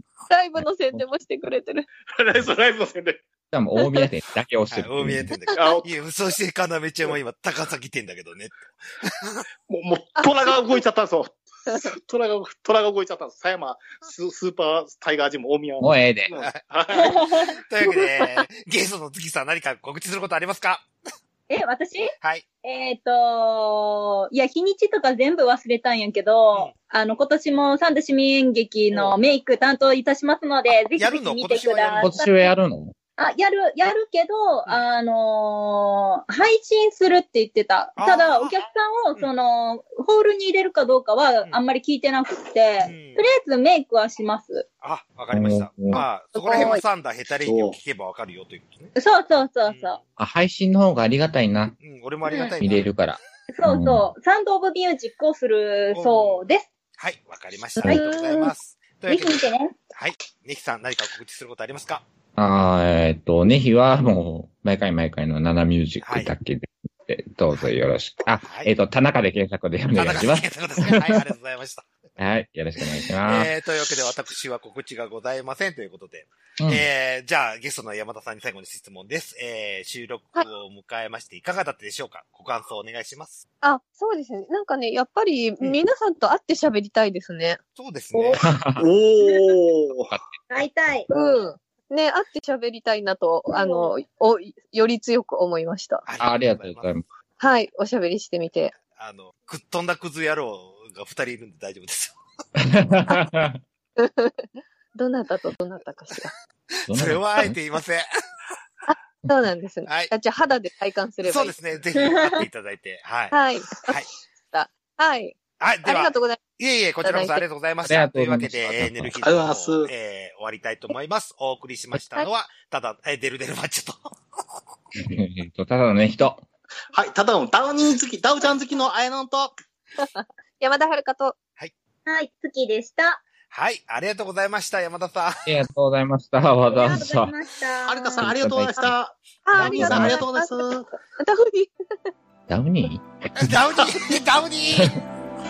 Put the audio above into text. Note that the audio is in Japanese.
ライブの宣伝もしてくれてる。い。ライブ、ライブの宣伝。しかも大宮店だけ押しはい、てる。大見えてんだけあもど。いや、そして、かなめちゃんは今、高崎店だけどね。う、もう、虎が動いちゃったんですよ。虎が、虎が動いちゃったんです。狭山ス、スーパータイガージム、大宮もうええで。はいというわけで、ゲストの月さん何か告知することありますかえ、私はい。えっ、と、いや、日にちとか全部忘れたんやけど、あの、今年も三田市民演劇のメイク担当いたしますので、ぜひやぜるのひ見てく今だ今さ年い。はやるのあ、やる、やるけど、んあのー配信するって言ってた。あーただ、お客さうんを、んその、ホールに入れるかどうかはんあんまり聞いてなくて、うんとりあえずメイクはします。あ、わかりました。うんまあ、そこら辺はサンダーヘタレイを聞けばわかるよということね。そうそうそうそう。あ、配信の方がありがたいな。うん。うん、俺もありがたいな見れるから。そうそう。サウンドオブミュージックをするそうです。はい、わかりました。あはいりがとうございます。というぜわひけで見、てね。はい。ネキさん、何か告知することありますかあーえっと、ネヒはもう、毎回毎回のナナミュージックだけで、どうぞよろしく。あは、いえっと、田中で検索でお願いします。田中さんありがとうございますはい、ありがとうございま した。はい、よろしくお願いします。えー、というわけで、私は告知がございませんということで、うんえー、じゃあ、ゲストの山田さんに最後に質問です。えー、収録を迎えまして、いかがだったでしょうかご感想お願いします。あ、そうですね。なんかね、やっぱりん皆さんと会って喋りたいですね。そうですね。。おー。会いたい。うん。ね、会って喋りたいなと、あの、お、より強く思いました。あありがとうございますす。はい、おしゃべりしてみて。あの、くっ飛んだクズ野郎が二人いるんで大丈夫ですどなたとどなたかしら。よ。それはあえて言いません。そうなんですね。はいあじゃあ肌で体感すればそいうい。ですね。ぜひ、会っていただいて。 はい。はい。はい。はい。はい、あでりがは、とうございいえいえ、こちらこそありがとうございました。あとりいうわがとうけございまで、えしたー、寝る日ありがとうございますえー、終わりたいと思います。お送りしましたのは、ただ、えー、デルデルマッチョと。えっと、ただのね、人。はい、ただのダウニー好き、ダウちゃん好きのあやのんと、ます。山田遥と、はい、月でした。はい、ありがとうございました、山田さん。 ありがとうございました。わざあわりがとうございざ。ました。有田さんありがとうございました。あダあウりニーがさとうんあござりがいとうごまざいす。ます。ダフニーダウニーダウニー、ダウニー。